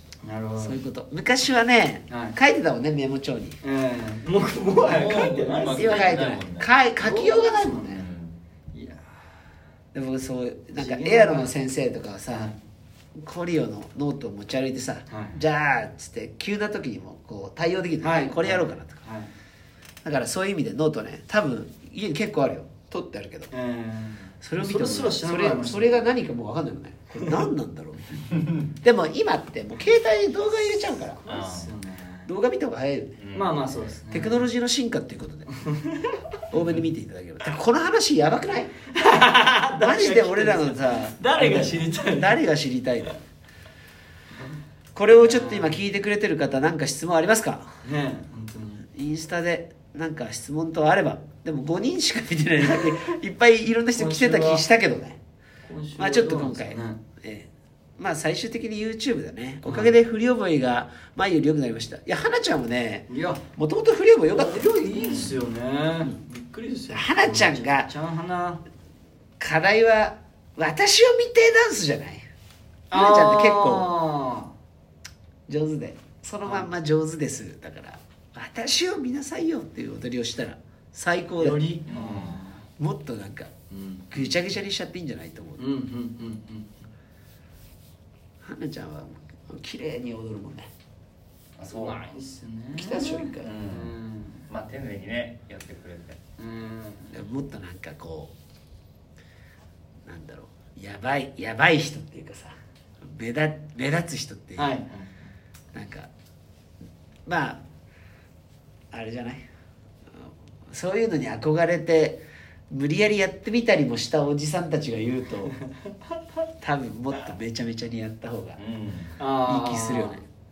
なるほどそういうこと昔はね、はい書いてたもんねメモ帳にええもうもはや書いてないま今あっ書すいよてないかい書きようがないもんうねんいやで僕そうなんか不思議エだなアロの先生とかはさ、コリオのノートを持ち歩いてさ、いじゃあっつって急な時にもこう対応できる、はいこれやろうかなとかはいだからそういう意味でノートね多分家に結構あるよ取ってあるけどえそれを見てもそれすらそ知らなかったれそれが何かもう分かんないもんねこれ何なんだろうみたい なでも今ってもう携帯で動画入れちゃうからえ怖いっすよね動画見た方が早いよねうんまあまあそうですねテクノロジーの進化っていう ことで多めに見ていただければてかこの話やばくない マジで俺らのさ誰が知りたい誰が知りたいのこれをちょっと今聞いてくれてる方なんか質問ありますかねえ本当にインスタでなんか質問等あればでも5人しか見てないだけいっぱいいろんな人来てた気したけどね今週まはあちょっとど今うなんですか回、ねええまあ最終的に YouTube だねおかげで振り覚えが前より良くなりましたいや花ちゃんもねいやもともと振り覚え良かったよ量いいですよねびっくりですよ花ちゃんがちゃん花課題は私を見てダンスじゃない花ちゃんって結構構上手でそのまんま上手ですだから私を見なさいよっていう踊りをしたら最高だよよりもっとなんかうんぐちゃぐちゃにしちゃっていいんじゃないと思ううんうんうんうん花ちゃんは綺麗に踊るもんねあそうなんやいいっすよね来たでしょ一回う。うんんまあ丁寧にねやってくれて。うんもっとなんかこうなんだろうやばいやばい人っていうかさ目立目立つ人っていう、はいなんかまああれじゃないうんそういうのに憧れて無理やりやってみたりもしたおじさんたちが言う と多分もっとめちゃめちゃにやった方がうあーいい気するよね